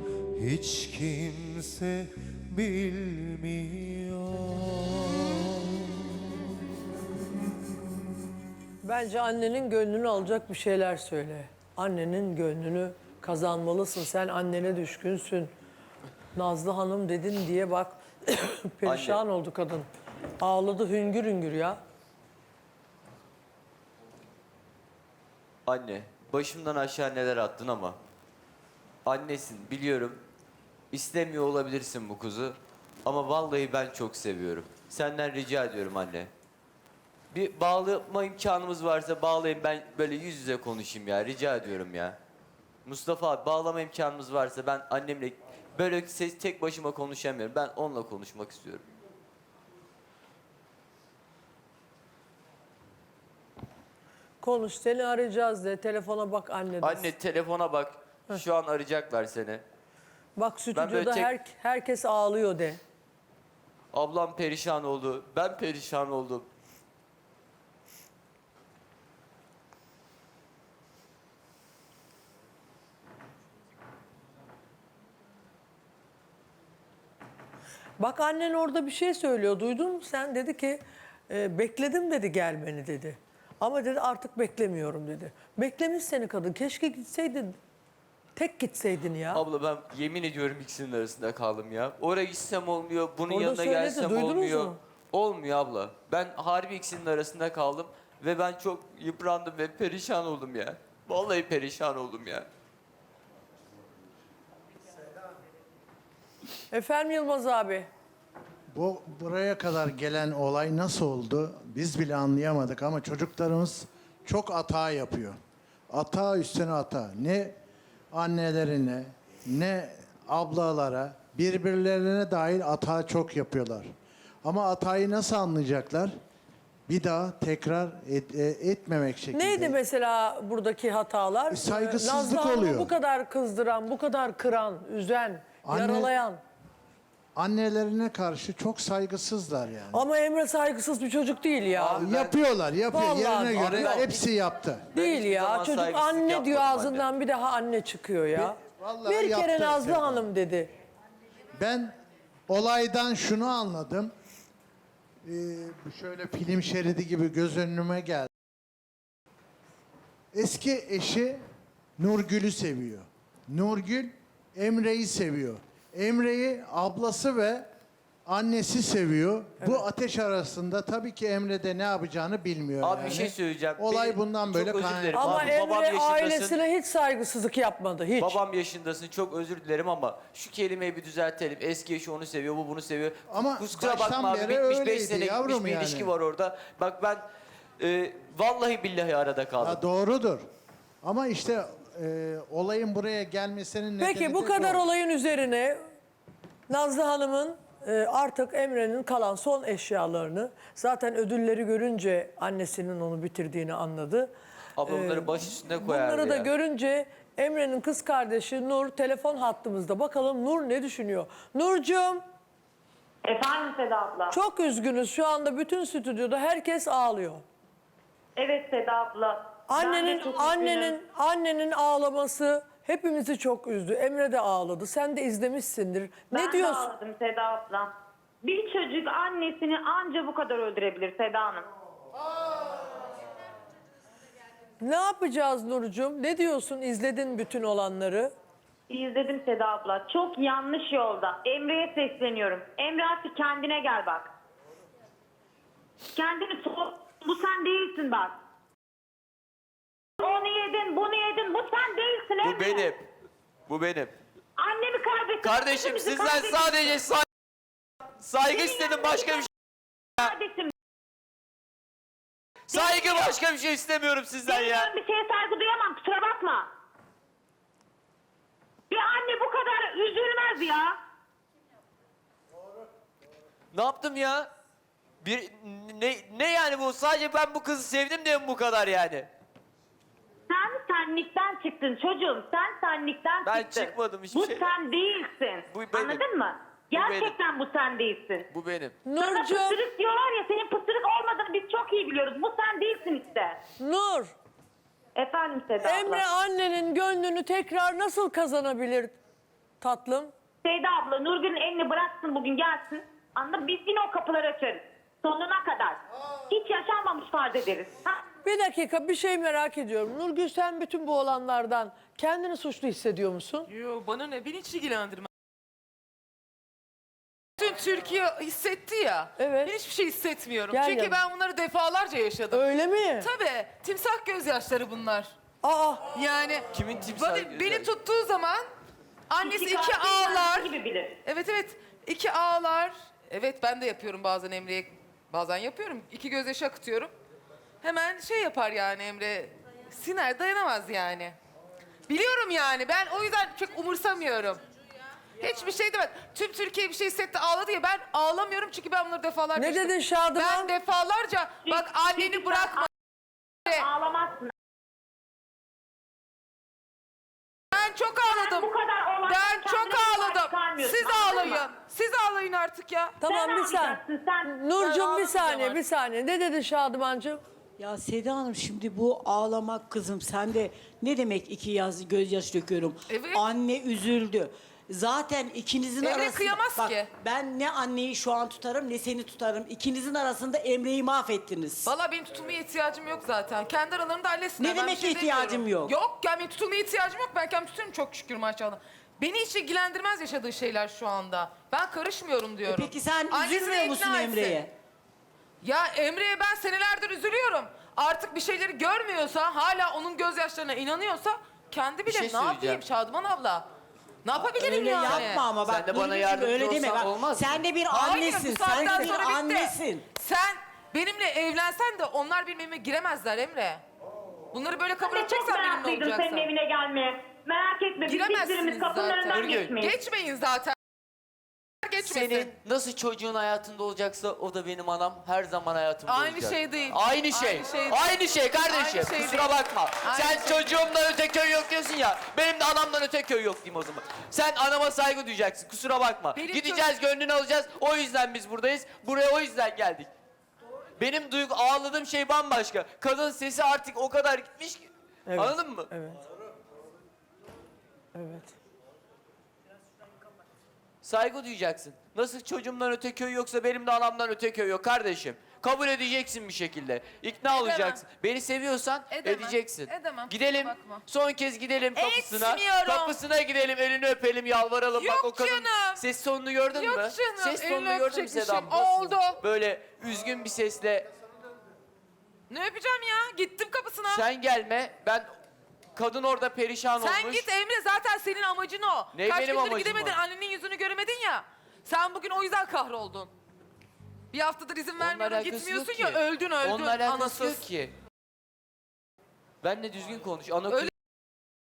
Hiç kimse bilmiyor Bence annenin gönlünü alacak bir şeyler söyle. Annenin gönlünü kazanmalısın. Sen annene düşkünsün. Nazlı Hanım dedin diye bak perişan oldu kadın. Ağladı hüngür hüngür ya. Anne, başımdan aşağı neler attın ama. Annesin, biliyorum. İstemiyor olabilirsin bu kuzu. Ama vallahi ben çok seviyorum. Senden rica ediyorum anne. Bir bağlama imkanımız varsa bağlayın ben böyle yüz yüze konuşayım ya. Rica ediyorum ya. Mustafa abi bağlama imkanımız varsa ben annemle böyle ses tek başıma konuşamıyorum. Ben onunla konuşmak istiyorum. Konuş seni arayacağız de telefona bak anne de. Anne telefona bak. Şu an arayacaklar seni. Bak stüdyoda tek- her, herkes ağlıyor de. Ablam perişan oldu. Ben perişan oldum. Bak annen orada bir şey söylüyor duydun mu sen? Dedi ki "E, bekledim dedi gelmeni dedi. Ama dedi artık beklemiyorum dedi. Beklemiş seni kadın keşke gitseydin. Tek gitseydin ya. Abla ben yemin ediyorum ikisinin arasında kaldım ya. Oraya gitsem olmuyor, bunun Orada yanına söyledi, gelsem duydunuz olmuyor. mu? Olmuyor abla. Ben harbi ikisinin arasında kaldım ve ben çok yıprandım ve perişan oldum ya. Vallahi perişan oldum ya. Efendim Yılmaz abi. Bu buraya kadar gelen olay nasıl oldu? Biz bile anlayamadık ama çocuklarımız çok hata yapıyor. Hata üstüne hata. Ne annelerine ne ablalara birbirlerine dahil hata çok yapıyorlar. Ama hatayı nasıl anlayacaklar? Bir daha tekrar et- e, etmemek şekilde. Neydi mesela buradaki hatalar? E, saygısızlık Nazlı Hanım'ı oluyor. bu kadar kızdıran, bu kadar kıran, üzen, Anne- yaralayan. Annelerine karşı çok saygısızlar yani. Ama Emre saygısız bir çocuk değil ya. Abi ben- yapıyorlar, yapıyor. Vallahi Yerine abi göre ben- hepsi yaptı. Değil hiçbir ya. zaman Çocuk saygısızlık anne diyor yapmadım anne. ağzından bir daha anne çıkıyor ya. Bir- vallahi bir kere yaptı Nazlı Seda. Hanım dedi. Ben olaydan şunu anladım. Ee, bu şöyle film şeridi gibi göz önüme geldi. Eski eşi Nurgül'ü seviyor. Nurgül Emre'yi seviyor. Emre'yi ablası ve annesi seviyor. Bu ateş arasında tabii ki Emre de ne yapacağını bilmiyor. Abi yani. bir şey söyleyeceğim. Olay Benim- bundan çok böyle özür kaynağı- dilerim Ama. Babam Emre yaşındasın. ailesine hiç saygısızlık yapmadı. Hiç. Babam yaşındasın çok özür dilerim ama şu kelimeyi bir düzeltelim. Eski eşi onu seviyor, bu bunu seviyor. Ama Kusura baştan bakma abi beri bitmiş 5 öyleydi sene gitmiş yavrum bir yani. ilişki var orada. Bak ben e, vallahi billahi arada kaldım. Ha, doğrudur. Ama işte e, olayın buraya gelmesinin nedeni Peki bu de kadar olayın üzerine Nazlı Hanım'ın e, artık Emre'nin kalan son eşyalarını zaten ödülleri görünce annesinin onu bitirdiğini anladı. Abla bunları baş üstüne koyardı Bunları da ya. görünce Emre'nin kız kardeşi Nur telefon hattımızda. Bakalım Nur ne düşünüyor? Nurcuğum Efendim Seda abla. çok üzgünüz. Şu anda bütün stüdyoda herkes ağlıyor. Evet Seda abla. Ben de Annenin çok üzgünüm. annenin annenin ağlaması hepimizi çok üzdü. Emre de ağladı. Sen de izlemişsindir. ben ne de diyorsun? ağladım Seda abla. Bir çocuk annesini anca bu kadar öldürebilir Seda Hanım. Ne yapacağız Nurcuğum? Ne diyorsun? İzledin bütün olanları. İzledim Seda abla. Çok yanlış yolda. Emre'ye sesleniyorum. Emre artık kendine gel bak. Kendini sor. Bu sen değilsin bak. Yedin, bunu yedin. Bu sen değilsin Emre. Bu benim. Bu benim. Annemi kaybettin. Kardeşim hepimizi sizden kaybettin. sadece say- saygı Senin istedim yanında başka bir şey. Kardeşim. Saygı başka bir şey istemiyorum sizden Senin ya. bir şeye saygı duyamam. Kusura bakma. Bir anne bu kadar üzülmez ya. Ne yaptım ya? Bir ne ne yani bu? Sadece ben bu kızı sevdim diye mi bu kadar yani? Sen senlikten çıktın çocuğum. Sen senlikten Ben çıktın. çıkmadım hiçbir Bu şey. sen değilsin. Bu benim. Anladın mı? Gerçekten bu sen değilsin. Bu benim. Sana Nurcuğum, pısırık diyorlar ya senin pısırık olmadığını biz çok iyi biliyoruz. Bu sen değilsin işte. Nur, Efendim Seda Emre abla. annenin gönlünü tekrar nasıl kazanabilir tatlım? Seda abla Nurgül'ün elini bıraksın bugün gelsin. Anladın mı? Biz yine o kapıları açarız. Sonuna kadar. Hiç yaşanmamış farz ederiz. Ha? Bir dakika bir şey merak ediyorum. Nurgül sen bütün bu olanlardan kendini suçlu hissediyor musun? Yo bana ne? Beni hiç ilgilendirmez. Bütün Türkiye hissetti ya. Evet. Ben hiçbir şey hissetmiyorum. Gel Çünkü yanıma. ben bunları defalarca yaşadım. Öyle mi? Tabii. Timsah gözyaşları bunlar. Aa, Yani Kimin timsah bana- gözyaşı? beni tuttuğu zaman annesi iki, ağlar. gibi bilir. Evet evet. iki ağlar. Evet ben de yapıyorum bazen Emre'ye. Bazen yapıyorum. İki gözyaşı akıtıyorum. Hemen şey yapar yani Emre. Siner dayanamaz yani. Biliyorum yani. Ben o yüzden çok umursamıyorum. Hiçbir şey demez. Tüm Türkiye bir şey hissetti ağladı ya ben ağlamıyorum çünkü ben bunları defalarca Ne dedin Şadıman? Ben defalarca bak anneni bırakma. Ağlamazsın. Ben çok ağladım. bu kadar olan Ben çok ağladım. Siz ağlayın. Mı? Siz ağlayın artık ya. tamam Sen bir saniye. ağlayacaksın, sen. Nurcuğum bir saniye bir saniye. Ne dedi Şadımancığım? Ya Seda Hanım şimdi bu ağlamak kızım sen de ne demek iki yaz gözyaş döküyorum. Evet. Anne üzüldü. Zaten ikinizin Emre arasında... kıyamaz bak, ki. Ben ne anneyi şu an tutarım ne seni tutarım. İkinizin arasında Emre'yi mahvettiniz. Valla benim tutulmaya ihtiyacım yok zaten. Kendi aralarında halletsinler. Ne Ben bir demek şey ihtiyacım demiyorum. yok? Yok yani benim tutulmaya ihtiyacım yok. Ben kendimi tutuyorum çok şükür maşallah. Beni hiç ilgilendirmez yaşadığı şeyler şu anda. Ben karışmıyorum E diyorum. peki sen Annesine üzülmüyor musun ikna etsin. Emre'ye? Ya Emre'ye ben senelerdir üzülüyorum. Artık bir şeyleri görmüyorsa, hala onun gözyaşlarına inanıyorsa kendi bilir. şey ne söyleyeceğim. yapayım Şadıman abla? Ne yapabilirim Öyle yani? yapma ama bak. Sen de bana Nurgül'cüm yardımcı öyle deme. olsan Bak, olmaz mı? Sen de bir Hayır, annesin. bu Sen de bir sonra bitti. annesin. Sen benimle evlensen de onlar benim evime giremezler Emre. Bunları böyle kabul Ben de çok edeceksen benimle meraklıydım senin olacaksın. evine gelmeye. Merak etme biz Giremezsiniz hiçbirimiz kapının zaten. önünden Nurgül, geçmeyiz. Geçmeyin zaten. Geçmesin. Senin nasıl çocuğun hayatında olacaksa o da benim anam her zaman hayatımda Aynı olacak. şey değil. Aynı şey. Aynı şey değil. Aynı şey kardeşim. Aynı şey Kusura değil. bakma. Aynı Sen şey. çocuğumdan öte köy yok diyorsun ya. Benim de anamdan öte köy yok diyeyim o zaman. Sen anama saygı duyacaksın. Kusura bakma. Benim Gideceğiz gönlünü alacağız. O yüzden biz buradayız. Buraya o yüzden geldik. Benim duygu ağladığım şey bambaşka. Kadın sesi artık o kadar gitmiş ki. Evet. Anladın mı? Evet. Evet. Saygı duyacaksın. Nasıl çocuğumdan öte köy yoksa benim de anamdan öte köy yok kardeşim. Kabul edeceksin bir şekilde. İkna Edemem. olacaksın. Beni seviyorsan Edemem. edeceksin. Edemem, Gidelim. kusura bakma. Son kez gidelim kapısına. Etmiyorum. Kapısına gidelim, elini öpelim, yalvaralım. Bak Yok o kadın canım. ses tonunu gördün Yok mü? canım, Ses elini tonunu gördün mü. Sedam? Nasıl? Oldu. Böyle üzgün bir sesle Ne yapacağım ya? Gittim kapısına. sen gelme. Ben kadın orada perişan Sen olmuş. git Emre zaten senin amacın o. Ne Kaç benim gündür amacım gidemedin o? annenin yüzünü göremedin ya. Sen bugün o yüzden kahroldun. Bir haftadır izin Onunla vermiyorum alakası gitmiyorsun yok ya ki. öldün öldün Onunla alakası anasız. yok ki. Benle düzgün konuş. Ana Öyle-